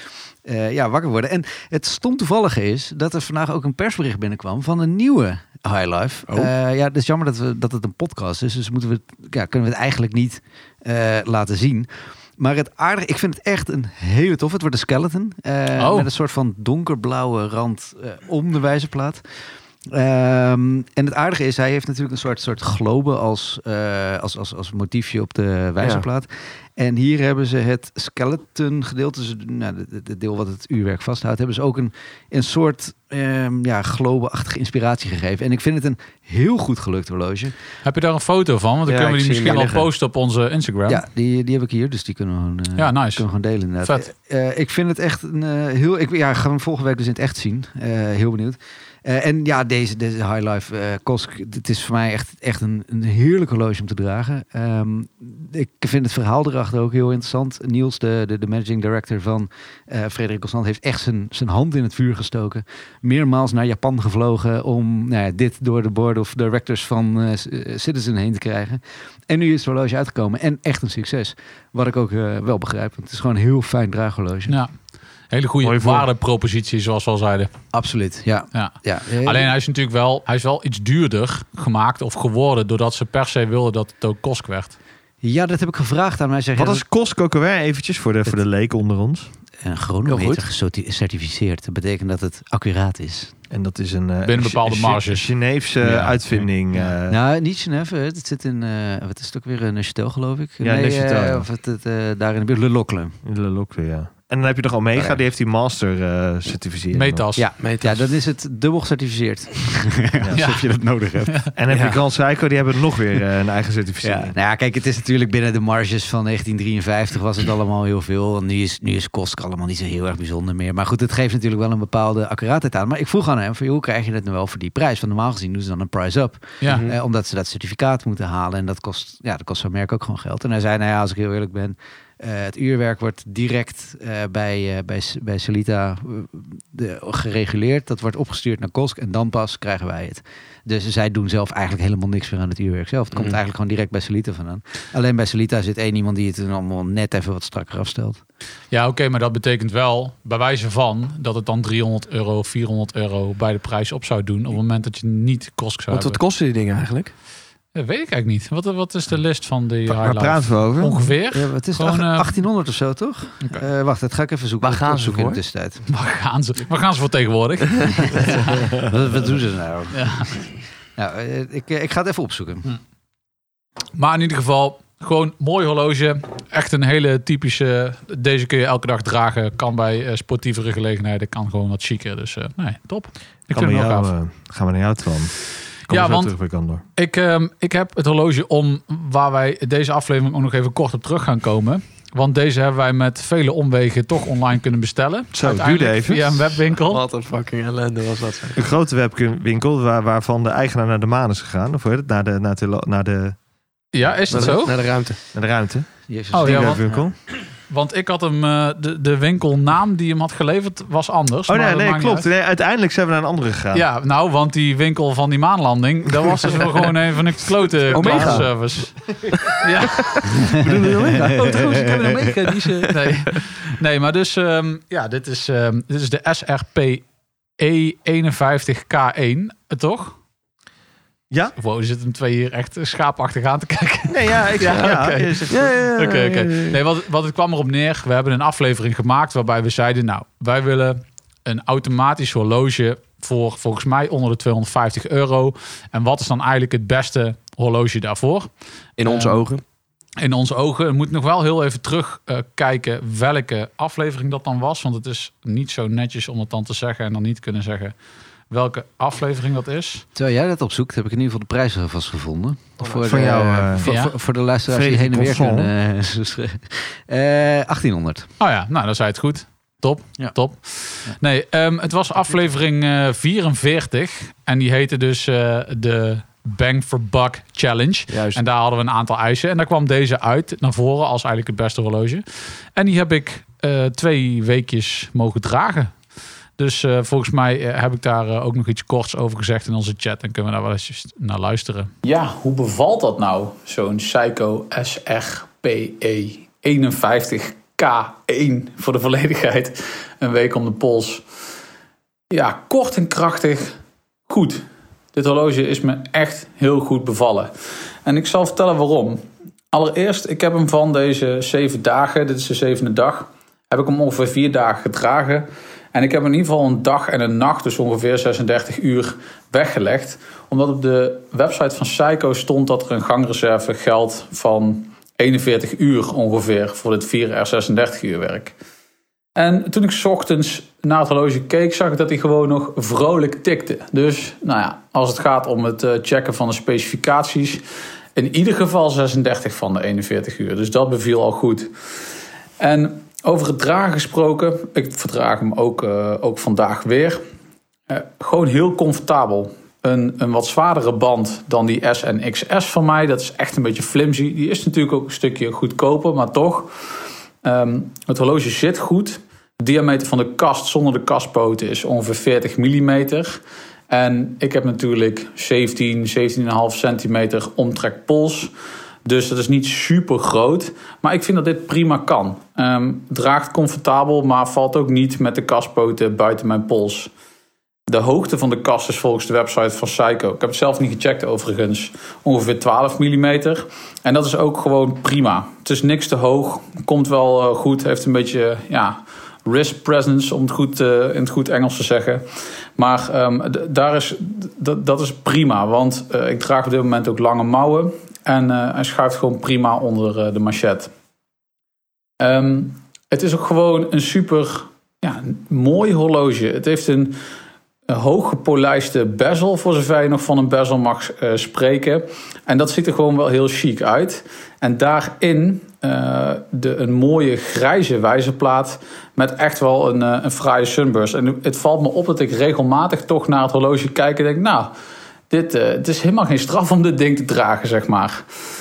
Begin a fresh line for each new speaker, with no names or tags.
eh, ja, wakker wordt. En het stom toevallige is dat er vandaag ook een persbericht binnenkwam van een nieuwe Highlife.
Oh.
Eh, ja, het is jammer dat, we, dat het een podcast is, dus moeten we, het- ja, kunnen we het eigenlijk niet eh, laten zien. Maar het aardige, ik vind het echt een hele tof. Het wordt een skeleton. eh,
Oh.
Met een soort van donkerblauwe rand eh, om de wijzerplaat. Ehm, en het aardige is, hij heeft natuurlijk een soort, soort globe als, eh, als, als, als motiefje op de wijzerplaat. En hier hebben ze het skeleton gedeelte, dus nou, de- de- de deel wat het uurwerk vasthoudt, hebben ze ook een, een soort ehm ja, globe-achtige inspiratie gegeven. En ik vind het een heel goed gelukt horloge.
Heb je daar een foto van? Want dan
Ja,
kunnen we
ik
die
zie
misschien
hem
wel
hier
posten op onze Instagram.
Ja, die, die heb ik hier, dus die kunnen we gewoon, eh,
Ja, nice.
kunnen we gewoon delen inderdaad.
Vet.
Eh, eh, ik vind het echt een eh, heel... Ik ja, ik ga hem volgende week dus in het echt zien. Eh, heel benieuwd. Eh, en ja, deze, deze High Life eh, Kosk, het is voor mij echt, echt een, een heerlijk horloge om te dragen. Ehm, ik vind het verhaal erachter ook heel interessant. Niels, de, de, de managing director van eh Frederik Constant, heeft echt zijn, zijn hand in het vuur gestoken. Meermaals naar Japan gevlogen om nou ja, dit door de board of directors van eh, C- eh, Citizen heen te krijgen. En nu is het horloge uitgekomen en echt een succes. Wat ik ook eh, wel begrijp. Want het is gewoon een heel fijn draaghorloge.
Ja. Hele goede
Mooi voor.
waardepropositie, zoals we al zeiden.
Absoluut, ja.
Ja.
ja.
Alleen hij is natuurlijk wel, hij is wel iets duurder gemaakt of geworden. Doordat ze per se wilden dat het ook kosk werd.
Ja, dat heb ik gevraagd aan mij. Zeggen,
Wat is Costco ook alweer? Eventjes voor de, voor de leken onder ons.
een
Heel goed.
chronometer gecerti- gecertificeerd? Dat betekent dat het accuraat is.
En dat is een... eh,
Binnen bepaalde
een Chi-
marges.
een Geneefse
Ja.
uitvinding. eh,
nou, niet Genève. hè. Het zit in, eh wat is het ook weer, een Neuchâtel geloof ik?
Ja, Neuchâtel,
eh,
ja.
Of het, het, eh, daar in de buurt, Le Locle.
in de Lokwe, Oh ja. En dan heb je nog Omega,
Ja.
die heeft die master eh certificering.
Metas.
Ja, ja, dan is het dubbel gecertificeerd.
Ja.
Alsof je dat nodig hebt.
En dan heb je Grand Seiko, die hebben nog weer eh, een eigen
Ja,
certificering.
nou ja, kijk, het is natuurlijk binnen de marges van 1953 was het allemaal heel veel. En nu is, nu is Kosk allemaal niet zo heel erg bijzonder meer. Maar goed, het geeft natuurlijk wel een bepaalde accuraatheid aan. Maar ik vroeg aan hem, van, joh, hoe krijg je dat nou wel voor die prijs? Want normaal gezien doen ze dan een price up.
Ja.
Eh, omdat ze dat certificaat moeten halen. En dat kost, ja, dat kost zo'n merk ook gewoon geld. En hij zei, nou ja, als ik heel eerlijk ben... eh, het uurwerk wordt direct eh, bij, eh, bij, S- bij Solita eh, de- gereguleerd. Dat wordt opgestuurd naar Kosk en dan pas krijgen wij het. Dus zij doen zelf eigenlijk helemaal niks meer aan het uurwerk zelf. Het komt
Hm.
Mhm.
eigenlijk gewoon direct bij Solita vandaan. Alleen bij Solita zit één iemand die het dan allemaal net even wat strakker afstelt.
Ja, oké, maar dat betekent wel, bij wijze van, dat het dan 300 euro, 400 euro bij de prijs op zou doen. op het moment dat je niet kost zou
Want wat
hebben.
kosten die dingen eigenlijk?
Dat weet ik eigenlijk niet. Wat, wat is de list van de
Waar
highlight?
praten we over?
Ongeveer.
Ja, het is
Gewoon, eh,
1800 of zo, toch? Eh, wacht, dat ga ik even zoeken.
Waar
Ik
gaan ze
zoeken in
voor?
de tussentijd.
Waar gaan ze, waar gaan ze voor tegenwoordig?
wat, wat doen ze nou?
Ja.
Nou, eh, ik, eh, ik ga het even opzoeken.
Maar in ieder geval, gewoon mooi horloge. Echt een hele typische. Deze kun je elke dag dragen. Kan bij eh, sportievere gelegenheden. Kan gewoon wat chiquer. Dus eh, nee, top. Ik
Gaan,
vind
we
hem ook
jou,
gaaf.
eh, gaan we naar jou, Twan. Kom
Ja,
ja,
want-
terug bij Kandor.
Ik, ehm, ik heb het horloge om waar wij deze aflevering ook nog even kort op terug gaan komen. Want deze hebben wij met vele omwegen toch online kunnen bestellen.
Zo,
Uiteindelijk
duurde even.
Via een webwinkel.
Wat een fucking ellende was dat. zeg.
Een grote webwinkel waar, waarvan de eigenaar naar de maan is gegaan. Of hoe heet het? Naar de, naar de, naar de,
Ja, is dat
Naar de-
zo?
Naar de ruimte.
naar de ruimte.
Jezus,
Oh,
die
ja,
Die
want-
webwinkel.
Want ik had hem, eh, de, de winkelnaam die hem had geleverd was anders.
Oh
maar
nee,
dat
nee
maakt niet
klopt. Nee, uiteindelijk zijn we naar een andere gegaan.
Ja, nou, want die winkel van die maanlanding, dat was dus wel gewoon een van de klote
Omega.
service. ja.
Bedoel je Omega?
Oh, trouwens, ik heb een Omega, die is, eh, Nee. nee, maar dus, ehm, ja, dit is, ehm, dit is de SRP E E51K1, eh, toch?
Ja.
Wow, zitten hem twee hier echt schaapachtig aan te kijken.
Nee, ja, ik ja,
oké.
je zegt-
Ja, ja,
Oké,
ja, ja,
oké.
ja, ja.
Nee, wat, wat het kwam erop neer. We hebben een aflevering gemaakt waarbij we zeiden... nou, wij willen een automatisch horloge voor volgens mij onder de 250 euro. En wat is dan eigenlijk het beste horloge daarvoor?
In onze
Ehm,
ogen.
In onze ogen. We moeten nog wel heel even terugkijken kijken welke aflevering dat dan was. Want het is niet zo netjes om het dan te zeggen en dan niet te kunnen zeggen... welke aflevering dat is.
Terwijl jij dat opzoekt, heb ik in ieder geval de prijs alvast gevonden. Voor
Van
de,
jou, eh,
voor,
Ja.
voor, voor de luisteraars die heen
Frederik
en
Bosson.
weer kunnen. eh, zo schrijven. Eh, 1800.
Oh ja, nou, dan zei het goed. Top,
Ja.
top. Nee, ehm, het was aflevering eh, 44. En die heette dus eh, de Bang for Buck Challenge.
Juist.
En daar hadden we een aantal eisen. En daar kwam deze uit naar voren als eigenlijk het beste horloge. En die heb ik eh, twee weekjes mogen dragen. Dus eh, volgens mij eh, heb ik daar eh, ook nog iets korts over gezegd in onze chat. En kunnen we daar wel eens naar luisteren. Ja, hoe bevalt dat nou? Zo'n Psycho SRPE 51K1 voor de volledigheid. Een week om de pols. Ja, kort en krachtig. Goed. Dit horloge is me echt heel goed bevallen. En ik zal vertellen waarom. Allereerst, ik heb hem van deze zeven dagen, dit is de zevende dag, heb ik hem ongeveer vier dagen gedragen. En ik heb in ieder geval een dag en een nacht, dus ongeveer 36 uur, weggelegd. Omdat op de website van Seiko stond dat er een gangreserve geldt van 41 uur ongeveer voor dit 4R36 uur werk. En toen ik 's ochtends naar het horloge keek, zag ik dat hij gewoon nog vrolijk tikte. Dus, nou ja, als het gaat om het eh, checken van de specificaties, in ieder geval 36 van de 41 uur. Dus dat beviel al goed. En over het dragen gesproken, ik verdraag hem ook, eh, ook vandaag weer. Eh, gewoon heel comfortabel. Een, een wat zwaardere band dan die S en XS van mij. Dat is echt een beetje flimsy. Die is natuurlijk ook een stukje goedkoper, maar toch. Ehm, het horloge zit goed. De diameter van de kast zonder de kastpoten is ongeveer 40 mm. En ik heb natuurlijk 17, 17,5 centimeter omtrek pols. Dus dat is niet super groot. Maar ik vind dat dit prima kan. Ehm, draagt comfortabel, maar valt ook niet met de kastpoten buiten mijn pols. De hoogte van de kast is volgens de website van Seiko. Ik heb het zelf niet gecheckt overigens. Ongeveer 12 mm. En dat is ook gewoon prima. Het is niks te hoog. Komt wel eh, goed. Heeft een beetje eh, ja, wrist presence, om het goed, eh, in het goed Engels te zeggen. Maar ehm, d- daar is, d- dat is prima. Want eh, ik draag op dit moment ook lange mouwen. En eh, hij schuift gewoon prima onder eh, de machet. Ehm, het is ook gewoon een super ja, een mooi horloge. Het heeft een een hooggepolijste bezel, voor zover je nog van een bezel mag eh, spreken. En dat ziet er gewoon wel heel chic uit. En daarin eh, de, een mooie grijze wijzerplaat met echt wel een, eh, een fraaie sunburst. En het valt me op dat ik regelmatig toch naar het horloge kijk en denk... nou, dit, eh, het is helemaal geen straf om dit ding te dragen, zeg maar.